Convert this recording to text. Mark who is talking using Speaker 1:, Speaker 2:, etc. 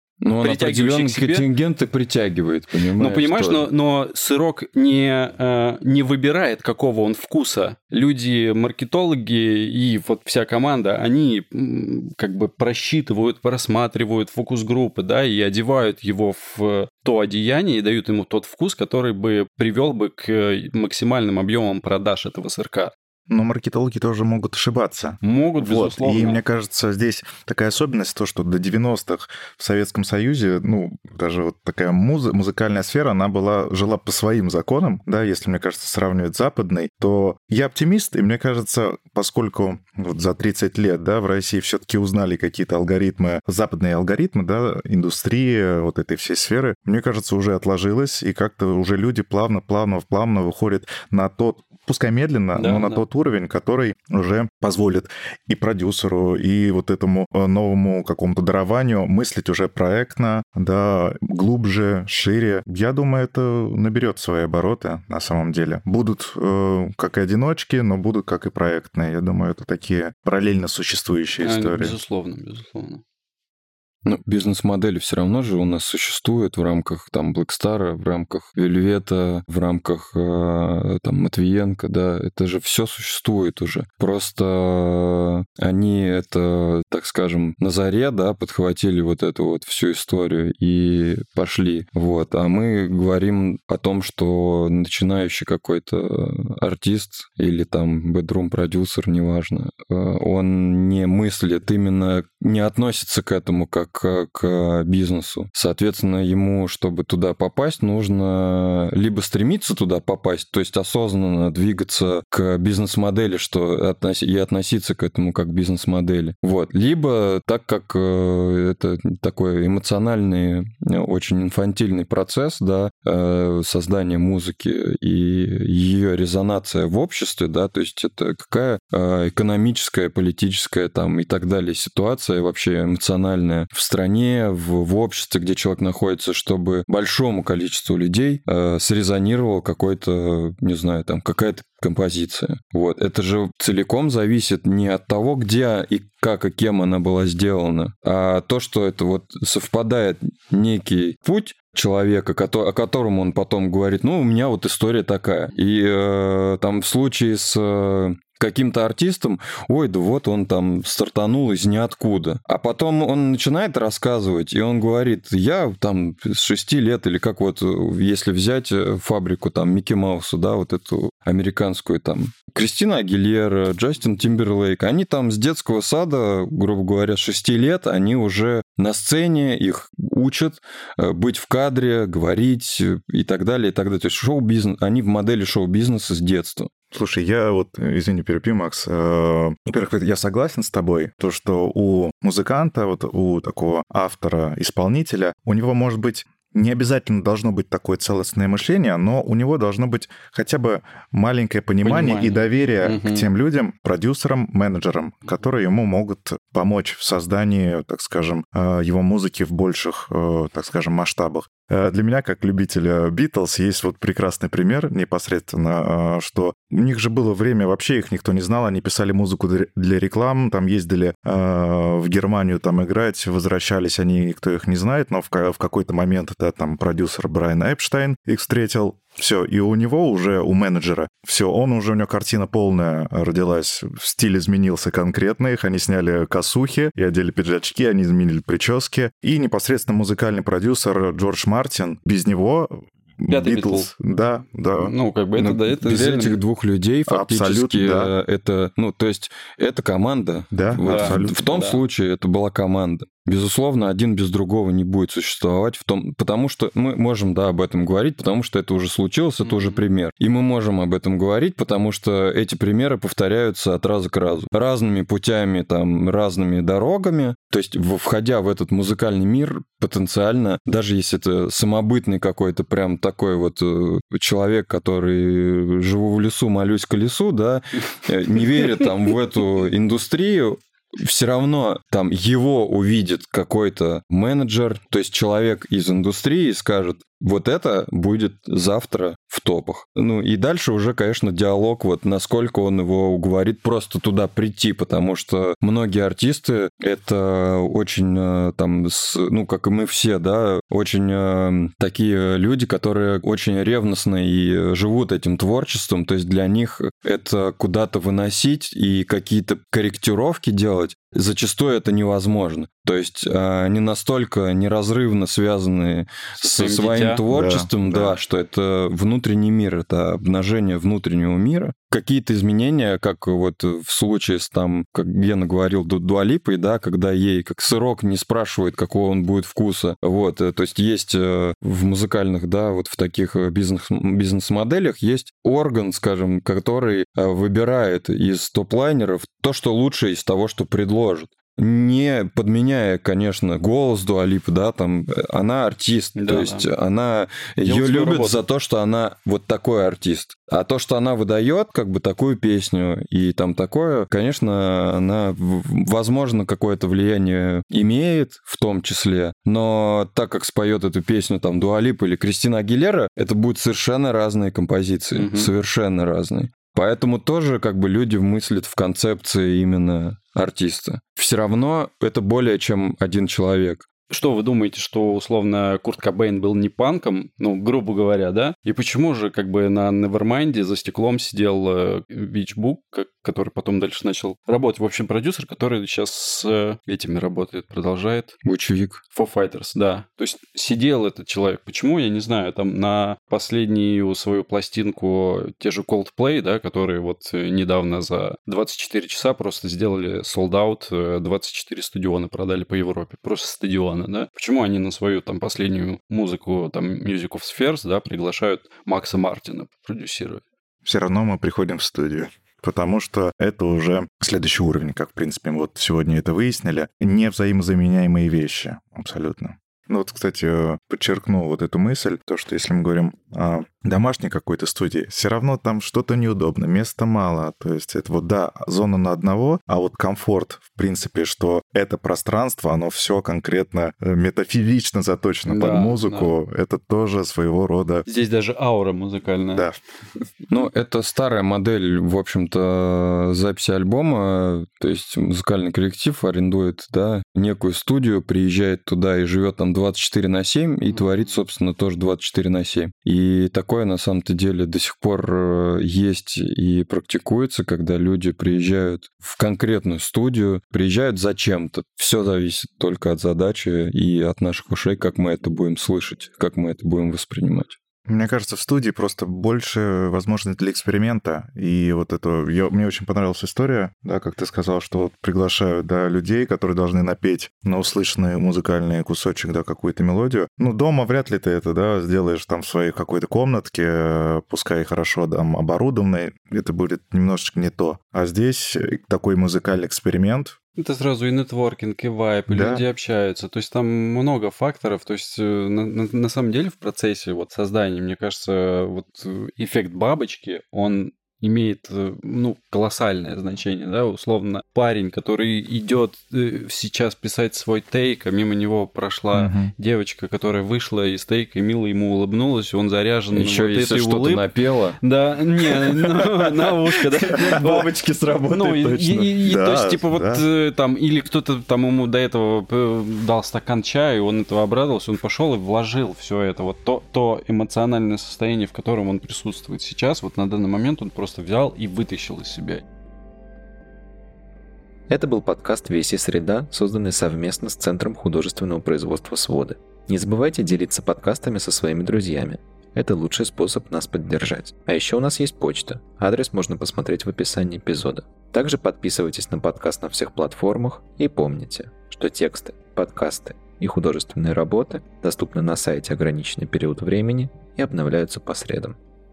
Speaker 1: ну, он определенные контингенты притягивает, понимаешь?
Speaker 2: Ну, понимаешь, но, но сырок не, э, не выбирает, какого он вкуса. Люди, маркетологи и вот вся команда, они как бы просчитывают, просматривают фокус-группы, да, и одевают его в то одеяние и дают ему тот вкус, который бы привел бы к максимальным объемам продаж этого сырка.
Speaker 3: Но маркетологи тоже могут ошибаться.
Speaker 2: Могут, безусловно.
Speaker 3: И мне кажется, здесь такая особенность, то, что до 90-х в Советском Союзе, ну, даже вот такая муз- музыкальная сфера, она была, жила по своим законам, да, если, мне кажется, сравнивать с западной, то я оптимист, и мне кажется, поскольку вот за 30 лет, да, в России все-таки узнали какие-то алгоритмы, западные алгоритмы, да, индустрии, вот этой всей сферы, мне кажется, уже отложилось, и как-то уже люди плавно-плавно-плавно выходят на тот пускай медленно,
Speaker 2: Да,
Speaker 3: но на
Speaker 2: да.
Speaker 3: тот уровень, который уже позволит и продюсеру, и вот этому э, новому какому-то дарованию мыслить уже проектно, да, глубже, шире. Я думаю, это наберет свои обороты на самом деле. Будут э, как и одиночки, но будут как и проектные. Я думаю, это такие параллельно существующие
Speaker 2: А,
Speaker 3: истории.
Speaker 2: Безусловно, безусловно.
Speaker 1: Ну, бизнес-модели все равно же у нас существуют в рамках там Blackstar, в рамках Вельвета, в рамках э, там Матвиенко, да, это же все существует уже. Просто они это, так скажем, на заре, да, подхватили вот эту вот всю историю и пошли. Вот. А мы говорим о том, что начинающий какой-то артист или там бедрум-продюсер, неважно, э, он не мыслит именно, не относится к этому как к, к бизнесу. Соответственно, ему, чтобы туда попасть, нужно либо стремиться туда попасть, то есть осознанно двигаться к бизнес-модели, что и относиться к этому как к бизнес-модели. Вот. Либо так как э, это такой эмоциональный, э, очень инфантильный процесс, да, э, создания музыки и ее резонация в обществе, да, то есть это какая э, экономическая, политическая там и так далее ситуация вообще эмоциональная в стране, в, в обществе, где человек находится, чтобы большому количеству людей э, срезонировал какой-то, не знаю, там какая-то композиция. Вот. Это же целиком зависит не от того, где и как и кем она была сделана, а то, что это вот совпадает некий путь человека, о котором он потом говорит, ну, у меня вот история такая. И э, там в случае с э, каким-то артистом, ой, да вот он там стартанул из ниоткуда. А потом он начинает рассказывать, и он говорит, я там с 6 лет, или как вот, если взять э, фабрику там Микки Маусу, да, вот эту американскую там, Кристина Агилера, Джастин Тимберлейк, они там с детского сада, грубо говоря, 6 лет, они уже на сцене, их учат э, быть в кадре, говорить э, и так далее, и так далее. То есть шоу-бизнес, они в модели шоу-бизнеса с детства.
Speaker 3: Слушай, я вот, извини, перепью, Макс. э, Во-первых, я согласен с тобой, то, что у музыканта, вот у такого автора, исполнителя, у него может быть не обязательно должно быть такое целостное мышление, но у него должно быть хотя бы маленькое понимание,
Speaker 2: Понимание.
Speaker 3: и доверие
Speaker 2: Мгм.
Speaker 3: к тем людям, продюсерам, менеджерам, которые ему могут помочь в создании, так скажем, э, его музыки в больших, э, так скажем, масштабах. Э, Для меня, как любителя Битлз, есть вот прекрасный пример непосредственно, э, что у них же было время, вообще их никто не знал, они писали музыку для- реклам, там ездили э, в Германию там играть, возвращались они, никто их не знает, но в какой-то момент да, там продюсер Брайан Эпштейн их встретил, все, и у него уже, у менеджера, все, он уже, у него картина полная родилась, стиль изменился конкретно, их они сняли косухи и одели пиджачки, они изменили прически, и непосредственно музыкальный продюсер Джордж Мартин, без него
Speaker 2: Пятый
Speaker 3: Битлз, да, да.
Speaker 2: Ну, как бы это,
Speaker 1: Ну,
Speaker 2: да, это
Speaker 1: без
Speaker 2: реально-
Speaker 1: этих двух людей фактически
Speaker 3: Абсолютно, да.
Speaker 1: это, ну, то есть это команда.
Speaker 3: Да,
Speaker 1: Вот в-
Speaker 3: абсолютно.
Speaker 1: В том
Speaker 2: да.
Speaker 1: случае это была команда. Безусловно, один без другого не будет существовать, в том, потому что мы можем, да, об этом говорить, потому что это уже случилось, это уже
Speaker 2: Мгм.
Speaker 1: пример. И мы можем об этом говорить, потому что эти примеры повторяются от раза к разу. Разными путями, там, разными дорогами. То есть, входя в этот музыкальный мир, потенциально, даже если это самобытный какой-то прям такой вот э, человек, который живу в лесу, молюсь колесу, да, э, не верит там в эту индустрию, все равно там его увидит какой-то менеджер, то есть человек из индустрии скажет, вот это будет завтра в топах. Ну и дальше уже, конечно, диалог, вот насколько он его уговорит просто туда прийти, потому что многие артисты это очень э, там, с- ну как и мы все, да, очень э, такие люди, которые очень ревностно и живут этим творчеством, то есть для них это куда-то выносить и какие-то корректировки делать, зачастую это невозможно. То есть э, они настолько неразрывно связаны
Speaker 2: Со своим дитя.
Speaker 1: творчеством,
Speaker 3: Да,
Speaker 1: да,
Speaker 3: да.
Speaker 1: что это внутренний мир, это обнажение внутреннего мира. Какие-то изменения, как вот в случае с там, как Гена говорил, Ду- Дуалипой, да, когда ей как сырок не спрашивает, какого он будет вкуса. Вот, э, то есть есть э, в музыкальных, да, вот в таких э, бизнес, бизнес-моделях есть орган, скажем, который выбирает из топ-лайнеров то, что лучше из того, что предложит. Не подменяя, конечно, голос Дуалипа, да, там, она артист, да, то есть да. она, ее любят работу. за то, что она вот такой артист. А то, что она выдает, как бы, такую песню и там такое, конечно, она, возможно, какое-то влияние имеет в том числе, но так как споет эту песню там Дуалип или Кристина Агилера, это будут совершенно разные композиции, угу. совершенно разные. Поэтому тоже как бы люди мыслят в концепции именно артиста. Все равно это более чем один человек.
Speaker 2: Что вы думаете, что условно Курт Кобейн был не панком, ну, грубо говоря, да? И почему же как бы на Nevermind за стеклом сидел э, который потом дальше начал работать? В общем, продюсер, который сейчас с э, этими работает, продолжает.
Speaker 1: Бучевик.
Speaker 2: Foo Fighters, да. То есть сидел этот человек. Почему, я не знаю. Там на последнюю свою пластинку те же Coldplay, да, которые вот э, недавно за 24 часа просто сделали sold out, 24 стадиона продали по Европе. Просто стадион Дилана, да? Почему они на свою там последнюю музыку, там, Music of Spheres, да, приглашают Макса Мартина продюсировать?
Speaker 3: Все равно мы приходим в студию потому что это уже следующий уровень, как, в принципе, вот сегодня это выяснили. Не взаимозаменяемые вещи, абсолютно. Ну вот, кстати, подчеркнул вот эту мысль, то, что если мы говорим о домашней какой-то студии, все равно там что-то неудобно, места мало. То есть это вот, да, зона на одного, а вот комфорт, в принципе, что это пространство, оно все конкретно э, метафизично заточено да, под музыку, да. это тоже своего рода...
Speaker 2: Здесь даже аура музыкальная.
Speaker 3: Да.
Speaker 1: Ну, это старая модель, в общем-то, записи альбома, то есть музыкальный коллектив арендует, да, некую студию, приезжает туда и живет там 24 на 7 и творит, собственно, тоже 24 на 7. И такое на самом-то деле до сих пор э, есть и практикуется, когда люди приезжают в конкретную студию, приезжают зачем-то. Все зависит только от задачи и от наших ушей, как мы это будем слышать, как мы это будем воспринимать.
Speaker 3: Мне кажется, в студии просто больше возможностей для эксперимента. И вот это... Я, мне очень понравилась история, да, как ты сказал, что вот приглашают, да, людей, которые должны напеть на услышанный музыкальный кусочек, да, какую-то мелодию. Ну, дома вряд ли ты это, да, сделаешь там в своей какой-то комнатке, пускай хорошо там оборудованной, это будет немножечко не то. А здесь такой музыкальный эксперимент,
Speaker 2: это сразу и нетворкинг, и вайп, и да. люди общаются. То есть там много факторов. То есть э, на, на, на самом деле в процессе вот создания, мне кажется, вот э, эффект бабочки, он имеет, э, ну, колоссальное значение, да, условно. Парень, который идет э, сейчас писать свой тейк, а мимо него прошла угу. девочка, которая вышла из тейка и мило ему улыбнулась, он заряжен
Speaker 1: Еще вот если что-то улыб... напела.
Speaker 2: Да, не, ну, на ушко, да.
Speaker 1: Бабочки сработают Ну,
Speaker 2: то есть, типа, вот э, там, или кто-то там ему до этого дал стакан чая, и он этого обрадовался, он пошел и вложил все это, вот то, то эмоциональное состояние, в котором он присутствует сейчас, вот на данный момент он просто просто взял и вытащил из себя.
Speaker 4: Это был подкаст «Веси среда», созданный совместно с Центром художественного производства «Своды». Не забывайте делиться подкастами со своими друзьями. Это лучший способ нас поддержать. А еще у нас есть почта. Адрес можно посмотреть в описании эпизода. Также подписывайтесь на подкаст на всех платформах и помните, что тексты, подкасты и художественные работы доступны на сайте ограниченный период времени и обновляются по средам.